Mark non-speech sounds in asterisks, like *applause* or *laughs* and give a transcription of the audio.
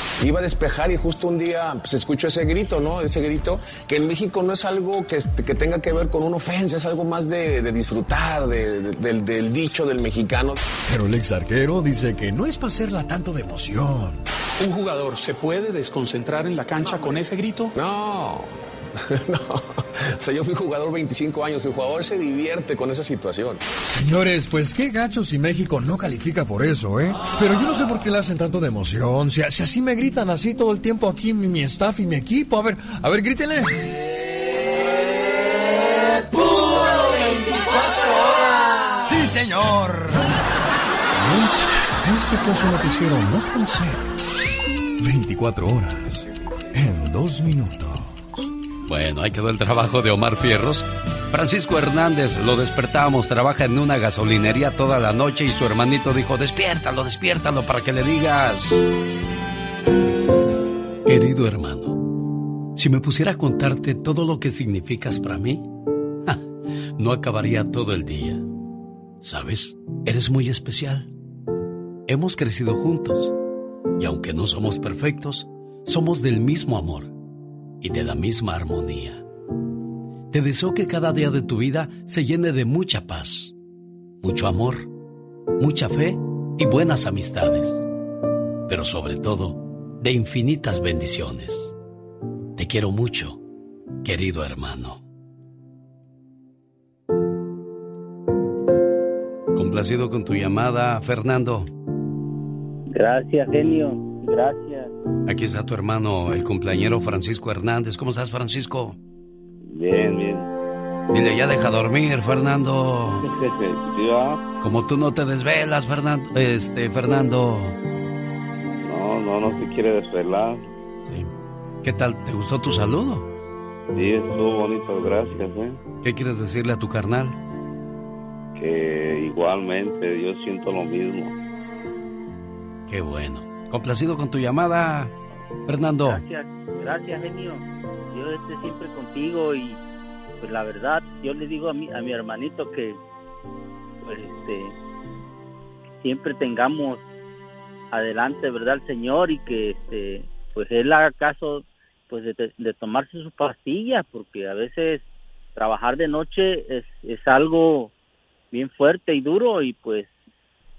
Iba a despejar y justo un día pues, escucho ese grito, ¿no? Ese grito que en México no es algo que, que tenga que ver con una ofensa, es algo más de, de disfrutar de- de- del, del dicho del mexicano. Pero el ex arquero dice que no es para hacerla tanto de emoción. ¿Un jugador se puede desconcentrar en la cancha con ese grito? No, *laughs* no. O sea, yo fui jugador 25 años, el jugador se divierte con esa situación. Señores, pues qué gacho si México no califica por eso, ¿eh? Pero yo no sé por qué le hacen tanto de emoción. Si, si así me gritan así todo el tiempo aquí mi, mi staff y mi equipo. A ver, a ver, grítenle. ¡Puro 24 horas! ¡Sí, señor! Este fue su noticiero no tan serio. 24 horas en dos minutos. Bueno, ahí quedó el trabajo de Omar Fierros. Francisco Hernández, lo despertamos, trabaja en una gasolinería toda la noche y su hermanito dijo, despiértalo, despiértalo para que le digas. Querido hermano, si me pusiera a contarte todo lo que significas para mí, no acabaría todo el día. ¿Sabes? Eres muy especial. Hemos crecido juntos y aunque no somos perfectos, somos del mismo amor y de la misma armonía. Te deseo que cada día de tu vida se llene de mucha paz, mucho amor, mucha fe y buenas amistades, pero sobre todo de infinitas bendiciones. Te quiero mucho, querido hermano. Complacido con tu llamada, Fernando. Gracias, genio. Gracias. Aquí está tu hermano, el cumpleañero Francisco Hernández. ¿Cómo estás, Francisco? Bien, bien. Dile, ya deja dormir, Fernando. *laughs* Como tú no te desvelas, Fernando. Este, Fernando. No, no, no se quiere desvelar. Sí. ¿Qué tal? ¿Te gustó tu saludo? Sí, estuvo bonito, gracias, ¿eh? ¿Qué quieres decirle a tu carnal? Que igualmente yo siento lo mismo. Qué bueno. Complacido con tu llamada, Fernando. Gracias, gracias, genio. Yo esté siempre contigo y pues la verdad, yo le digo a mi, a mi hermanito que pues este siempre tengamos adelante, ¿verdad? El Señor y que este pues él haga caso pues de, de tomarse sus pastillas porque a veces trabajar de noche es, es algo bien fuerte y duro y pues